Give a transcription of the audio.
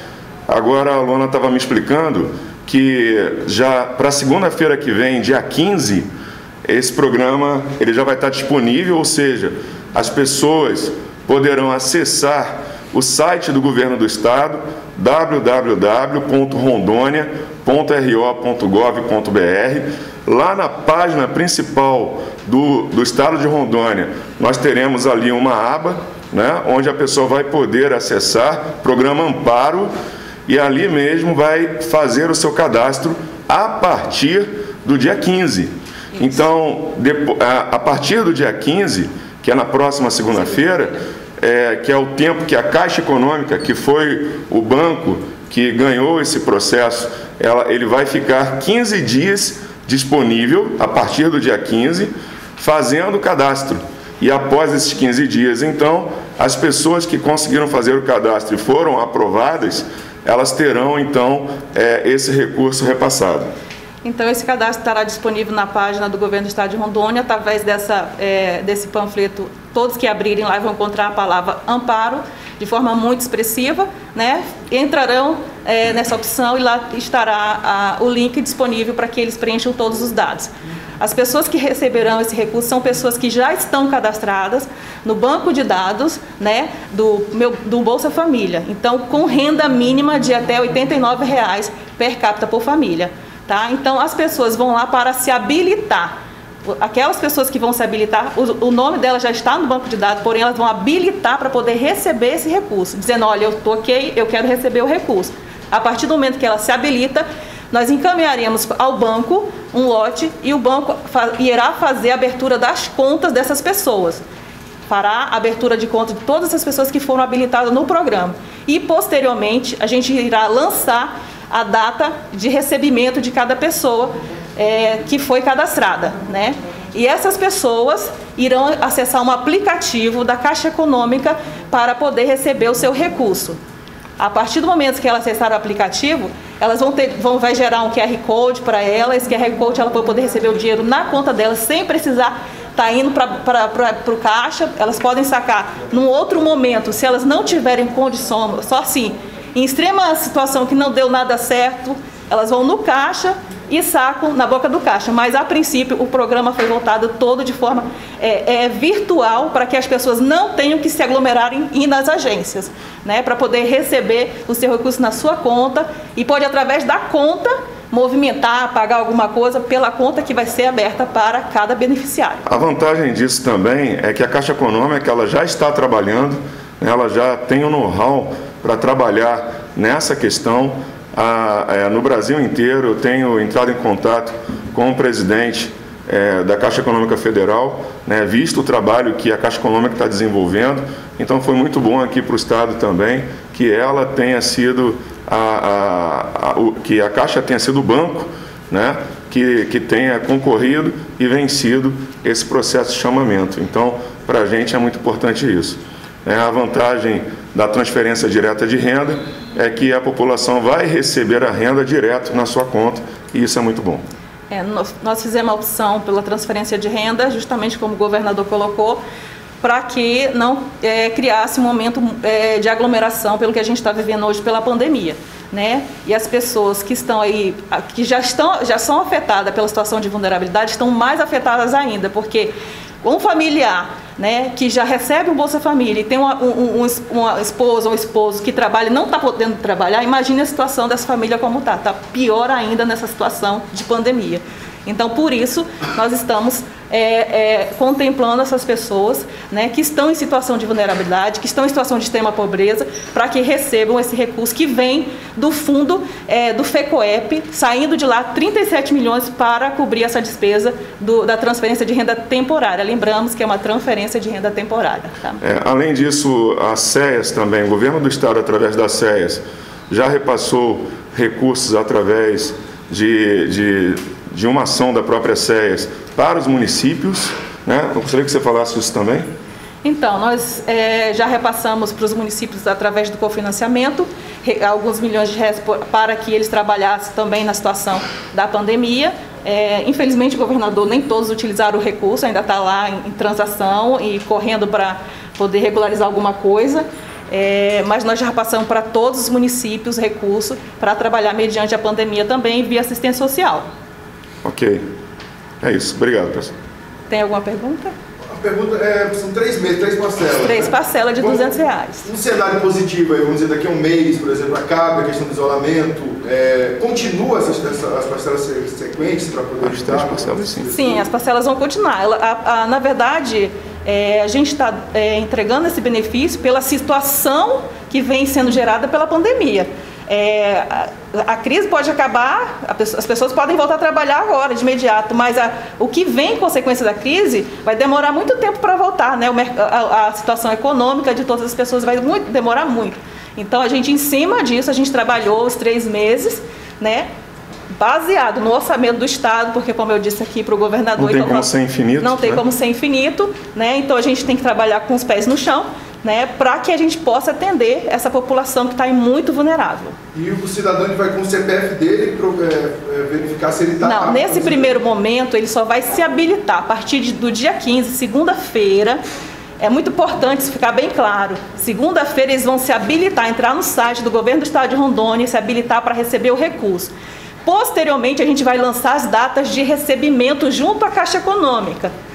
Agora a Luana estava me explicando que já para segunda-feira que vem, dia 15, esse programa ele já vai estar disponível, ou seja, as pessoas poderão acessar o site do governo do estado www.rondonia.ro.gov.br Lá na página principal do, do estado de Rondônia, nós teremos ali uma aba, né, onde a pessoa vai poder acessar programa Amparo e ali mesmo vai fazer o seu cadastro a partir do dia 15. Então, a partir do dia 15, que é na próxima segunda-feira, é, que é o tempo que a Caixa Econômica, que foi o banco que ganhou esse processo, ela, ele vai ficar 15 dias disponível, a partir do dia 15, fazendo o cadastro. E após esses 15 dias, então, as pessoas que conseguiram fazer o cadastro e foram aprovadas, elas terão, então, é, esse recurso repassado. Então, esse cadastro estará disponível na página do Governo do Estado de Rondônia, através dessa, é, desse panfleto. Todos que abrirem lá vão encontrar a palavra amparo, de forma muito expressiva, né? entrarão é, nessa opção e lá estará a, o link disponível para que eles preencham todos os dados. As pessoas que receberão esse recurso são pessoas que já estão cadastradas no banco de dados né, do, meu, do Bolsa Família. Então, com renda mínima de até R$ 89,00 per capita por família. Tá? Então, as pessoas vão lá para se habilitar. Aquelas pessoas que vão se habilitar, o, nome delas já está no banco de dados, porém elas vão habilitar para poder receber esse recurso, dizendo: olha, eu estou ok, eu quero receber o recurso. A partir do momento que ela se habilita, nós encaminharemos ao banco um lote e o banco irá fazer a abertura das contas dessas pessoas. Fará a abertura de conta de todas as pessoas que foram habilitadas no programa. E, posteriormente, a gente irá lançar a data de recebimento de cada pessoa é, que foi cadastrada, né? E essas pessoas irão acessar um aplicativo da Caixa Econômica para poder receber o seu recurso. A partir do momento que ela acessar o aplicativo, elas vão ter, vão, vai gerar um QR Code para ela, esse QR Code ela vai poder receber o dinheiro na conta dela sem precisar estar tá indo para o caixa, elas podem sacar num outro momento, se elas não tiverem condição, só assim, em extrema situação que não deu nada certo, elas vão no caixa e sacam na boca do caixa. Mas, a princípio, o programa foi voltado todo de forma é, é, virtual para que as pessoas não tenham que se aglomerarem e ir nas agências, né, para poder receber o seu recurso na sua conta e pode, através da conta, movimentar, pagar alguma coisa pela conta que vai ser aberta para cada beneficiário. A vantagem disso também é que a Caixa Econômica ela já está trabalhando, né, ela já tem o um know-how para trabalhar nessa questão. Ah, é, no Brasil inteiro, eu tenho entrado em contato com o presidente é, da Caixa Econômica Federal, né, visto o trabalho que a Caixa Econômica está desenvolvendo. Então, foi muito bom aqui para o Estado também que ela tenha sido, a, a, a, o, que a Caixa tenha sido o banco né, que, que tenha concorrido e vencido esse processo de chamamento. Então, para a gente é muito importante isso. É, a vantagem da transferência direta de renda é que a população vai receber a renda direto na sua conta e isso é muito bom. É, nós fizemos a opção pela transferência de renda, justamente como o governador colocou, para que não é, criasse um momento é, de aglomeração pelo que a gente está vivendo hoje pela pandemia. Né? E as pessoas que estão aí, que já, estão, já são afetadas pela situação de vulnerabilidade, estão mais afetadas ainda, porque um familiar né, que já recebe o Bolsa Família e tem uma, um, um, uma esposa ou um esposo que trabalha e não está podendo trabalhar, imagine a situação dessa família como está. Está pior ainda nessa situação de pandemia. Então, por isso, nós estamos é, é, contemplando essas pessoas né, que estão em situação de vulnerabilidade, que estão em situação de extrema pobreza, para que recebam esse recurso que vem do fundo é, do FECOEP, saindo de lá 37 milhões para cobrir essa despesa do, da transferência de renda temporária. Lembramos que é uma transferência de renda temporária. Tá? É, além disso, a SEAS também, o governo do Estado, através da SEAS, já repassou recursos através de, de de uma ação da própria SEAS para os municípios. Né? Eu gostaria que você falasse isso também. Então, nós é, já repassamos para os municípios através do cofinanciamento alguns milhões de reais para que eles trabalhassem também na situação da pandemia. É, infelizmente, o governador nem todos utilizaram o recurso, ainda está lá em, em, transação e correndo para poder regularizar alguma coisa. É, mas nós já passamos para todos os municípios recursos para trabalhar mediante a pandemia também via assistência social. Ok. É isso. Obrigado, pessoal. Tem alguma pergunta? A pergunta é, são três meses, três parcelas. Três né? parcelas de Bom, 200 reais. Um cenário positivo aí, vamos dizer, daqui a um mês, por exemplo, acaba a questão do isolamento, é, continua essas, as parcelas sequentes para poder As três parcelas, sim. Sim, as parcelas vão continuar. Ela, a, a, na verdade, é, a gente está é, entregando esse benefício pela situação que vem sendo gerada pela pandemia. É, a, a, crise pode acabar, a, as pessoas podem voltar a trabalhar agora, de imediato, mas a, o que vem em consequência da crise vai demorar muito tempo para voltar, né? O, a, situação econômica de todas as pessoas vai muito, demorar muito. Então, a gente, em cima disso, a gente trabalhou os três meses, né? baseado no orçamento do Estado, porque como eu disse aqui para o governador... Não tem então, como ser infinito. Não tem né? como ser infinito, né? então a gente tem que trabalhar com os pés no chão, né, para que a gente possa atender essa população que está muito vulnerável. E o cidadão vai com o CPF dele para é, é, verificar se ele está... Não, nesse primeiro momento ele só vai se habilitar a partir de, do dia 15, segunda-feira, é muito importante isso ficar bem claro. Segunda-feira eles vão se habilitar, entrar no site do governo do estado de Rondônia e se habilitar para receber o recurso. Posteriormente, a gente vai lançar as datas de recebimento junto à Caixa Econômica,